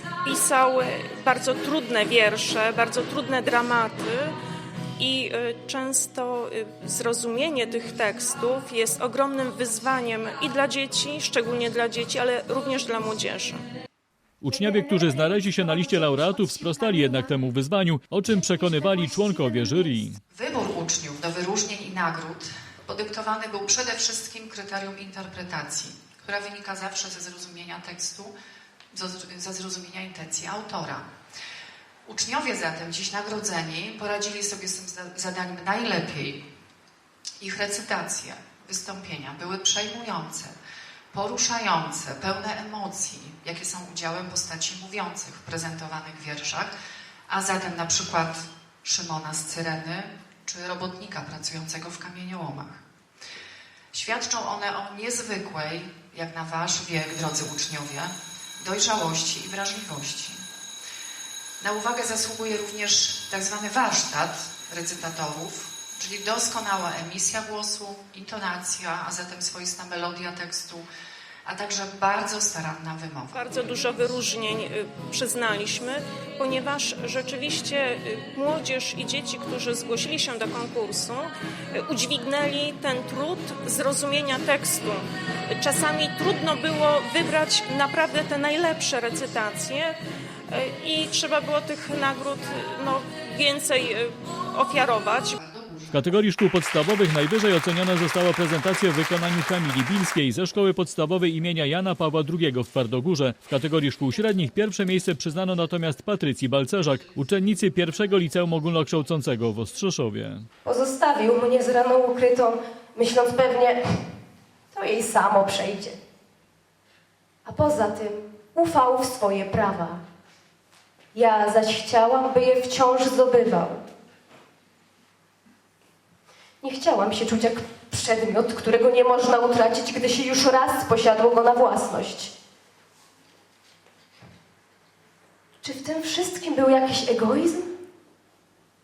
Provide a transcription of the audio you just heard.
pisał bardzo trudne wiersze, bardzo trudne dramaty. I często zrozumienie tych tekstów jest ogromnym wyzwaniem i dla dzieci, szczególnie dla dzieci, ale również dla młodzieży. Uczniowie, którzy znaleźli się na liście laureatów, sprostali jednak temu wyzwaniu, o czym przekonywali członkowie jury. Wybór uczniów do wyróżnień i nagród podyktowany był przede wszystkim kryterium interpretacji, która wynika zawsze ze zrozumienia tekstu, ze zrozumienia intencji autora. Uczniowie zatem dziś nagrodzeni poradzili sobie z tym za- zadaniem najlepiej. Ich recytacje, wystąpienia były przejmujące, poruszające, pełne emocji, jakie są udziałem postaci mówiących w prezentowanych wierszach, a zatem na przykład Szymona z Cyreny czy robotnika pracującego w kamieniołomach. Świadczą one o niezwykłej, jak na wasz wiek, drodzy uczniowie, dojrzałości i wrażliwości. Na uwagę zasługuje również tak zwany warsztat recytatorów, czyli doskonała emisja głosu, intonacja, a zatem swoista melodia tekstu, a także bardzo staranna wymowa. Bardzo dużo wyróżnień y, przyznaliśmy, ponieważ rzeczywiście y, młodzież i dzieci, którzy zgłosili się do konkursu, y, udźwignęli ten trud zrozumienia tekstu. Czasami trudno było wybrać naprawdę te najlepsze recytacje i trzeba było tych nagród no, więcej ofiarować. W kategorii szkół podstawowych najwyżej oceniona została prezentacja w wykonaniu Kamili Bilskiej ze szkoły podstawowej imienia Jana Pawła II w Twardogórze. W kategorii szkół średnich pierwsze miejsce przyznano natomiast Patrycji Balcerzak, uczennicy pierwszego liceum ogólnokształcącego w Ostrzeszowie. Pozostawił mnie z raną ukrytą, myśląc pewnie, to jej samo przejdzie. A poza tym ufał w swoje prawa. Ja zaś chciałam, by je wciąż zdobywał. Nie chciałam się czuć jak przedmiot, którego nie można utracić, gdy się już raz posiadło go na własność. Czy w tym wszystkim był jakiś egoizm?